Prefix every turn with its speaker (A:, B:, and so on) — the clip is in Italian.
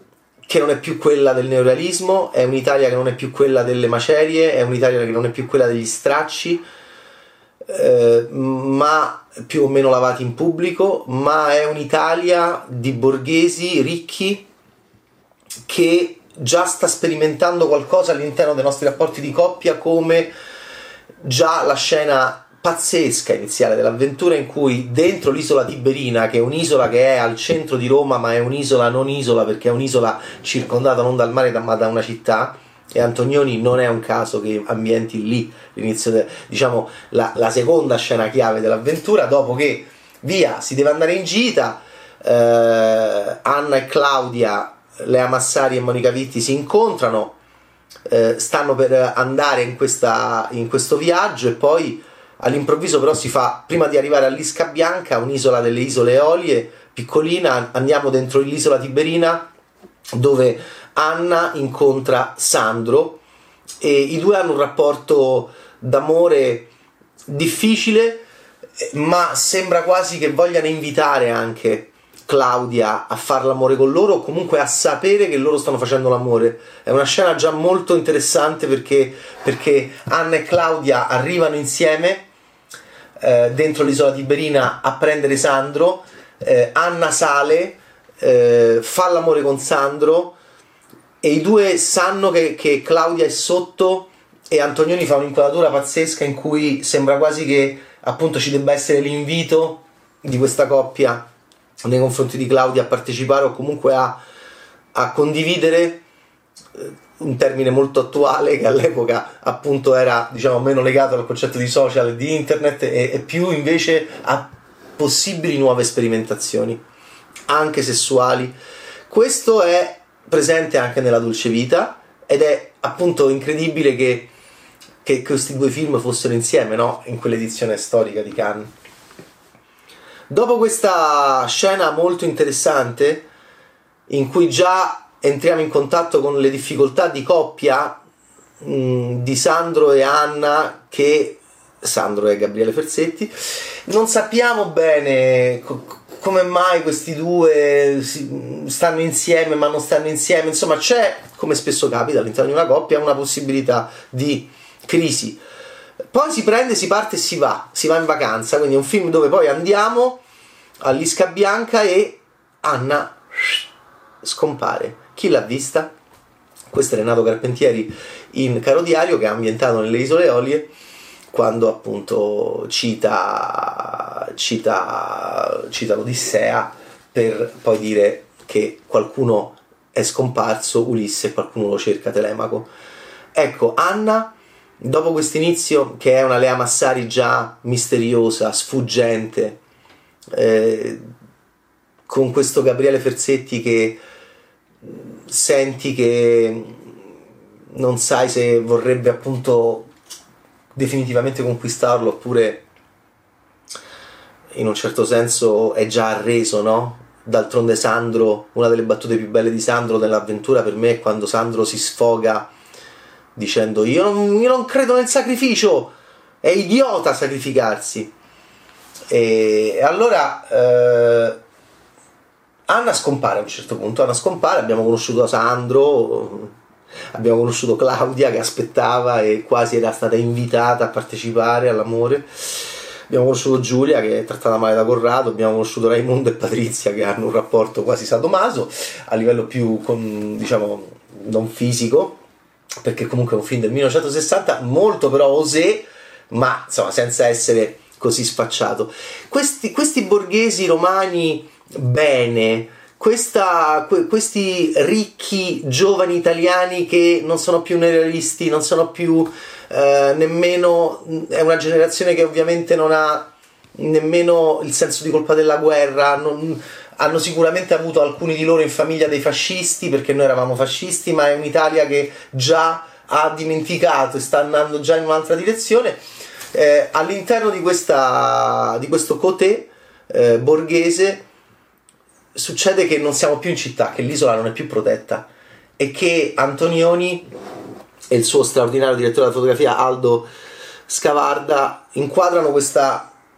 A: che non è più quella del neorealismo, è un'Italia che non è più quella delle macerie, è un'Italia che non è più quella degli stracci, eh, ma più o meno lavati in pubblico, ma è un'Italia di borghesi ricchi che già sta sperimentando qualcosa all'interno dei nostri rapporti di coppia come già la scena pazzesca iniziale dell'avventura in cui dentro l'isola Tiberina, che è un'isola che è al centro di Roma, ma è un'isola non isola perché è un'isola circondata non dal mare ma da una città, e Antonioni non è un caso che ambienti lì l'inizio, de, diciamo la, la, seconda scena chiave dell'avventura, dopo che via si deve andare in gita, eh, Anna e Claudia, Lea Massari e Monica Vitti si incontrano, eh, stanno per andare in, questa, in questo viaggio e poi all'improvviso però si fa, prima di arrivare all'Isca Bianca, un'isola delle isole Eolie, piccolina, andiamo dentro l'isola Tiberina dove Anna incontra Sandro e i due hanno un rapporto d'amore difficile ma sembra quasi che vogliano invitare anche Claudia a fare l'amore con loro o comunque a sapere che loro stanno facendo l'amore. È una scena già molto interessante perché, perché Anna e Claudia arrivano insieme eh, dentro l'isola Tiberina a prendere Sandro. Eh, Anna sale, eh, fa l'amore con Sandro e i due sanno che, che Claudia è sotto e Antonioni fa un'inquadratura pazzesca in cui sembra quasi che appunto ci debba essere l'invito di questa coppia nei confronti di Claudia a partecipare o comunque a, a condividere eh, un termine molto attuale che all'epoca appunto era diciamo meno legato al concetto di social e di internet e, e più invece a possibili nuove sperimentazioni anche sessuali questo è presente anche nella dolce vita ed è appunto incredibile che, che questi due film fossero insieme no? in quell'edizione storica di Cannes Dopo questa scena molto interessante, in cui già entriamo in contatto con le difficoltà di coppia mh, mm, di Sandro e Anna, che Sandro e Gabriele Ferzetti, non sappiamo bene co- come mai questi due si, stanno insieme ma non stanno insieme, insomma c'è, come spesso capita all'interno di una coppia, una possibilità di crisi. Poi si prende, si parte e si va, si va in vacanza, quindi è un film dove poi andiamo all'Isca Bianca e Anna scompare. Chi l'ha vista? Questo è Renato Carpentieri in Caro Diario che è ambientato nelle Isole Olie quando appunto cita, cita, cita l'Odissea per poi dire che qualcuno è scomparso, Ulisse, qualcuno lo cerca, Telemaco. Ecco, Anna, dopo questo inizio, che è una Lea Massari già misteriosa, sfuggente, eh, con questo Gabriele Ferzetti che senti che non sai se vorrebbe appunto definitivamente conquistarlo oppure in un certo senso è già arreso, no? D'altronde Sandro, una delle battute più belle di Sandro nell'avventura per me è quando Sandro si sfoga dicendo io non, io non credo nel sacrificio, è idiota sacrificarsi. E allora eh, Anna scompare a un certo punto, Anna scompare, abbiamo conosciuto Sandro, abbiamo conosciuto Claudia che aspettava e quasi era stata invitata a partecipare all'amore. Abbiamo conosciuto Giulia che è trattata male da Corrado, abbiamo conosciuto Raimondo e Patrizia che hanno un rapporto quasi sadomaso a livello più, con, diciamo, non fisico, perché comunque è un film del 1960, molto però osé, ma insomma senza essere così sfacciato. Questi, questi borghesi romani bene, questa, que, questi ricchi giovani italiani che non sono più nerealisti, non sono più eh, nemmeno, è una generazione che ovviamente non ha nemmeno il senso di colpa della guerra, non, hanno sicuramente avuto alcuni di loro in famiglia dei fascisti perché noi eravamo fascisti, ma è un'Italia che già ha dimenticato e sta andando già in un'altra direzione. Eh, all'interno di, questa, di questo cotè eh, borghese succede che non siamo più in città, che l'isola non è più protetta e che Antonioni e il suo straordinario direttore della fotografia Aldo Scavarda inquadrano questa,